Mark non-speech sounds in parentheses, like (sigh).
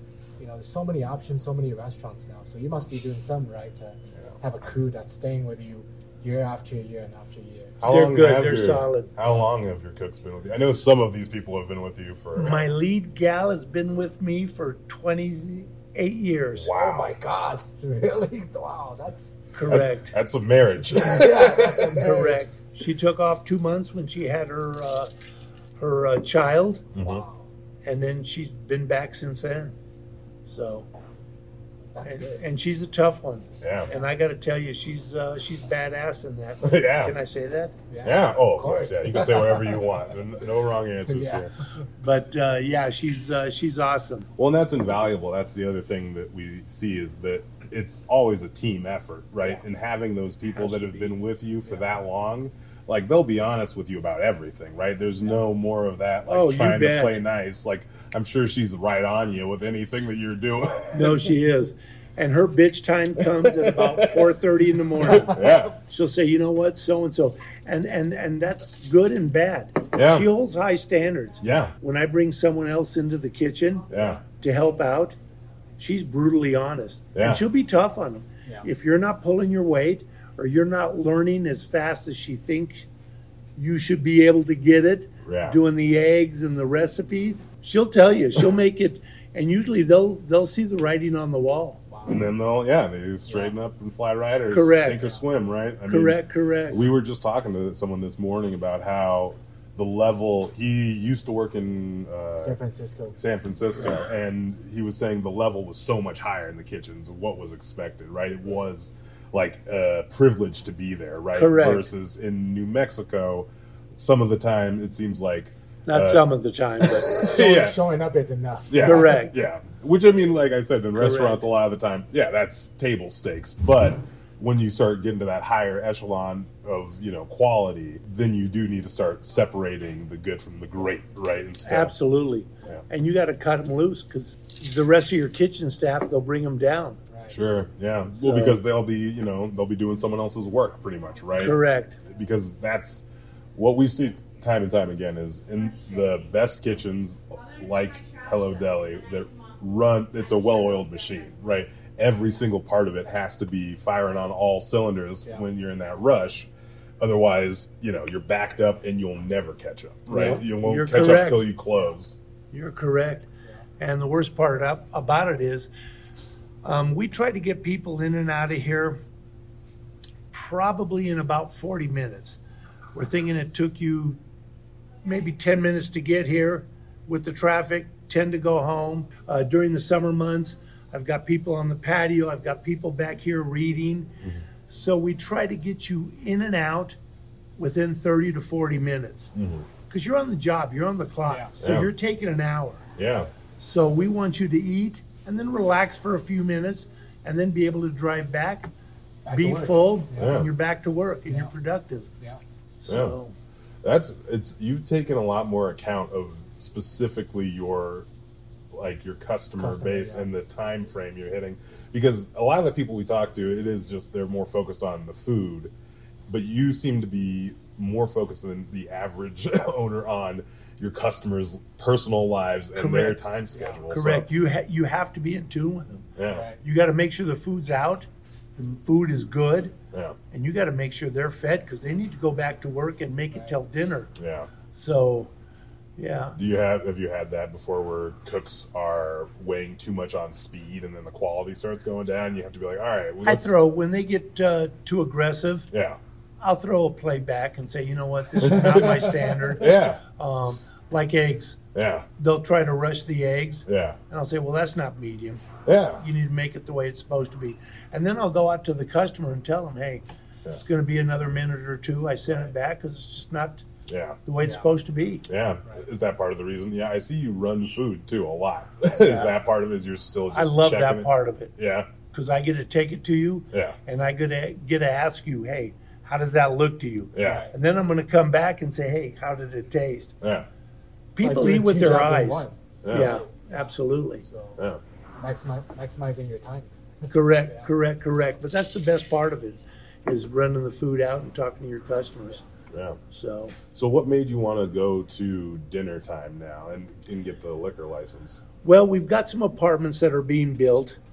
you know, there's so many options, so many restaurants now. So you must be doing something right to have a crew that's staying with you year after year and after year. How They're good, have they're your- solid. How long have your cooks been with you? I know some of these people have been with you for. My lead gal has been with me for 28 years. Wow. Oh my God! (laughs) Really? Wow, (laughs) that's Correct. (laughs) That's a (laughs) marriage. Mm-hmm. Correct. She took off two months when she had her uh, her uh, child. wow. and then she's been back since then. So, That's and, good. and she's a tough one. Yeah. And I got to tell you, she's uh, she's badass in that. (laughs) Yeah. Can I say that? Yeah. Oh, of course. course. Yeah. You can say whatever you want. N- No wrong answers Yeah. here. But uh, yeah, she's uh, she's awesome. Well, and that's invaluable. That's the other thing that we see is that it's always a team effort, right? And having those people Has that to have be. been with you for that long, like they'll be honest with you about everything, right? There's no more of that, like Oh, you trying to bet. play nice. Like I'm sure she's right on you with anything that you're (laughs) doing. No, she is. And her bitch time comes at (laughs) about four thirty in the morning. yeah. She'll say, you know what, so and so, and and and that's good and bad. Yeah. She holds high standards. Yeah. When I bring someone else into the kitchen, Yeah. to help out, she's brutally honest. Yeah. And she'll be tough on them. Yeah. If you're not pulling your weight or you're not learning as fast as she thinks you should be able to get it, Yeah. doing the eggs and the recipes, she'll tell (laughs) you. She'll make it and usually they'll they'll see the writing on the wall. And then they'll, yeah, they straighten up and fly right or Correct. sink or swim, right? I mean, Correct, correct. We were just talking to someone this morning about how the level, he used to work in uh, San Francisco. San Francisco, and he was saying the level was so much higher in the kitchens of what was expected, right? It was like a privilege to be there, right? Correct. Versus in New Mexico, some of the time it seems like. not uh, some of the (laughs) time, but (laughs) yeah. Showing up is enough. Yeah. Correct. Yeah. Which I mean, like I said, in restaurants, a lot of the time, yeah, that's table stakes. But when you start getting to that higher echelon of you know quality, then you do need to start separating the good from the great, right? And stuff. absolutely. Yeah. And you got to cut them loose because the rest of your kitchen staff, they'll bring them down. Right. Sure. Yeah. So- well, because they'll be you know they'll be doing someone else's work pretty much, right? Correct. Because that's what we see time and time again is in the best kitchens like Hello Deli that run it's a well-oiled machine, right? Every single part of it has to be firing on all cylinders Yeah. when you're in that rush. Otherwise, you know, you're backed up and you'll never catch up, right? Yeah. you won't You're catch up correct. till you close. You're correct. And the worst part ab- about it is, um, we try to get people in and out of here probably in about 40 minutes. We're thinking it took you maybe 10 minutes to get here with the traffic, 10 to go home. Uh, during the summer months, I've got people on the patio, I've got people back here reading. So we try to get you in and out within 30 to 40 minutes because you're on the job, you're on the clock. Yeah. So Yeah. you're taking an hour. Yeah. So we want you to eat and then relax for a few minutes and then be able to drive back, Back to be work. full, Yeah. and you're back to work and Yeah. you're productive. Yeah. So That's it's you've taken a lot more account of specifically your like your customer, Customer, base yeah. and the time frame you're hitting because a lot of the people we talk to it is just they're more focused on the food but you seem to be more focused than the average (laughs) owner on your customers' personal lives and their Correct. time schedule. So, Correct. You ha- you have to be in tune with them. yeah, Right. You got to make sure the food's out, the food is good, yeah, and you got to make sure they're fed because they need to go back to work and make it till dinner. yeah. So, yeah, Do you have have you had that before where cooks are weighing too much on speed and then the quality starts going down? You have to be like, all right, well, I let's- throw when they get uh, too aggressive. Yeah, I'll throw a play back and say, you know what, this is (laughs) not my standard. yeah, Um, like eggs, yeah, they'll try to rush the eggs, yeah, and I'll say, well, that's not medium. yeah. you need to make it the way it's supposed to be. And then I'll go out to the customer and tell them, hey, it's Yeah. going to be another minute or two. I sent it back because it's just not Yeah. the way it's Yeah. supposed to be. Yeah. Is that part of the reason? Yeah, I see you run food too a lot. (laughs) is that part of it? Is you're still just I love checking that it? part of it Yeah. because I get to take it to you Yeah. and I get to, get to ask you, hey, how does that look to you? Yeah. And then I'm going to come back and say, hey, how did it taste? Yeah. It's People like doing eat with two their jobs in eyes. one. Yeah, Yeah. Yeah. absolutely. So Yeah. maximi- maximizing your time. Correct, Yeah. correct, correct. But that's the best part of it is running the food out and talking to your customers. So. So what made you want to go to dinner time now and, and get the liquor license? Well, we've got some apartments that are being built